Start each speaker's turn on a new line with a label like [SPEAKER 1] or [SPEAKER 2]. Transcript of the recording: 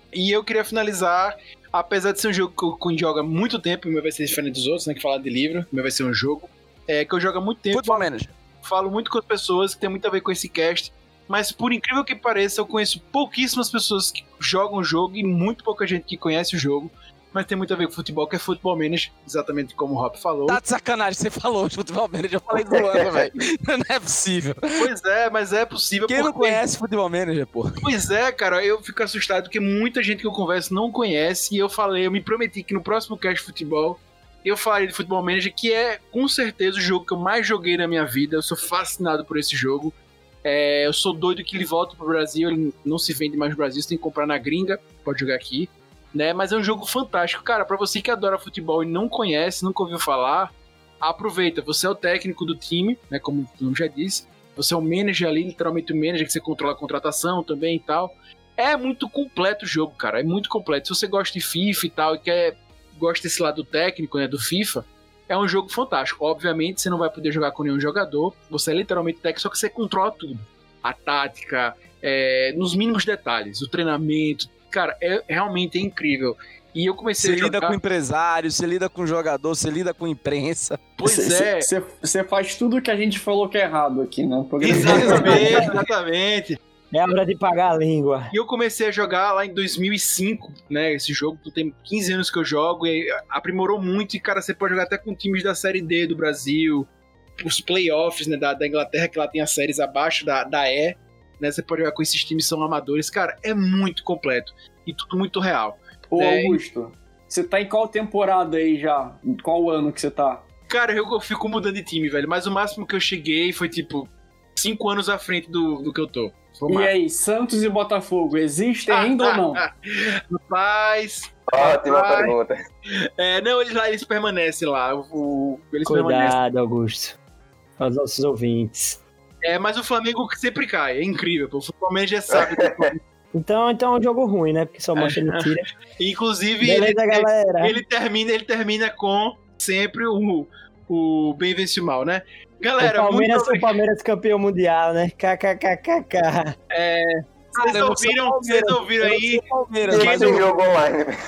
[SPEAKER 1] E eu queria finalizar, apesar de ser um jogo que o Queen joga há muito tempo, o meu vai ser diferente dos outros, né, que falar de livro, o meu vai ser um jogo, é, que eu jogo há muito tempo.
[SPEAKER 2] Football Manager.
[SPEAKER 1] falo muito com as pessoas que tem muito a ver com esse cast, mas por incrível que pareça, eu conheço pouquíssimas pessoas que jogam o jogo e muito pouca gente que conhece o jogo. Mas tem muito a ver com futebol, que é futebol manager, exatamente como o Rob falou.
[SPEAKER 2] Tá de sacanagem, você falou de futebol manager, eu falei do ano, velho. Não é possível.
[SPEAKER 1] Pois é, mas é possível.
[SPEAKER 2] Quem não
[SPEAKER 1] porque-
[SPEAKER 2] conhece futebol manager, pô?
[SPEAKER 1] Pois é, cara, eu fico assustado porque muita gente que eu converso não conhece. E eu falei, eu me prometi que no próximo cast de futebol eu falarei de Futebol Manager, que é com certeza o jogo que eu mais joguei na minha vida. Eu sou fascinado por esse jogo. É, eu sou doido que ele volte pro Brasil. Ele não se vende mais no Brasil, você tem que comprar na gringa, pode jogar aqui. Né? Mas é um jogo fantástico. Cara, pra você que adora futebol e não conhece, nunca ouviu falar, aproveita. Você é o técnico do time, né? Como nome já disse. Você é o manager ali, literalmente o manager, que você controla a contratação também e tal. É muito completo o jogo, cara. É muito completo. Se você gosta de FIFA e tal, e quer gosta desse lado técnico, né, do FIFA, é um jogo fantástico. Obviamente, você não vai poder jogar com nenhum jogador. Você é literalmente técnico, só que você controla tudo. A tática, é, nos mínimos detalhes, o treinamento. Cara, é realmente é incrível. E eu comecei
[SPEAKER 2] Você
[SPEAKER 1] a jogar...
[SPEAKER 2] lida com empresário, você lida com jogador, você lida com imprensa.
[SPEAKER 1] Pois é.
[SPEAKER 3] Você faz tudo o que a gente falou que é errado aqui, né? Porque-
[SPEAKER 1] Exatamente, exatamente.
[SPEAKER 4] É hora de pagar a língua.
[SPEAKER 1] E eu comecei a jogar lá em 2005, né? Esse jogo tem 15 anos que eu jogo e aprimorou muito. E, cara, você pode jogar até com times da Série D do Brasil, os playoffs, né? Da, da Inglaterra, que lá tem as séries abaixo da, da E, né? Você pode jogar com esses times que são amadores. Cara, é muito completo e tudo muito real.
[SPEAKER 3] Ô,
[SPEAKER 1] É.
[SPEAKER 3] Augusto, você tá em qual temporada aí já? Em Qual ano que você tá?
[SPEAKER 1] Cara, eu, fico mudando de time, velho. Mas o máximo que eu cheguei foi, tipo, 5 anos à frente do, do que eu tô.
[SPEAKER 3] E aí, Santos e Botafogo, existem ainda ou não?
[SPEAKER 1] Rapaz,
[SPEAKER 5] Ótima
[SPEAKER 1] Vai.
[SPEAKER 5] pergunta.
[SPEAKER 1] é, não, eles lá, eles permanecem lá. O, o- eles permanecem.
[SPEAKER 4] Cuidado, Augusto. Aos nossos ouvintes.
[SPEAKER 1] É, mas o Flamengo sempre cai, é incrível. pô. O Flamengo já sabe.
[SPEAKER 4] Então, então é um jogo ruim, né? Porque só mostra mentira.
[SPEAKER 1] Inclusive, ele,
[SPEAKER 4] Beleza, galera?
[SPEAKER 1] ele termina, ele termina com sempre o, o bem vence o mal, né? Galera,
[SPEAKER 4] o, Palmeiras,
[SPEAKER 1] muito
[SPEAKER 4] o Palmeiras campeão mundial, né? KKKKK.
[SPEAKER 1] Vocês
[SPEAKER 2] não sou
[SPEAKER 1] ouviram, vocês ouviram
[SPEAKER 2] não
[SPEAKER 1] aí? Quem
[SPEAKER 2] eu-
[SPEAKER 5] jogo online.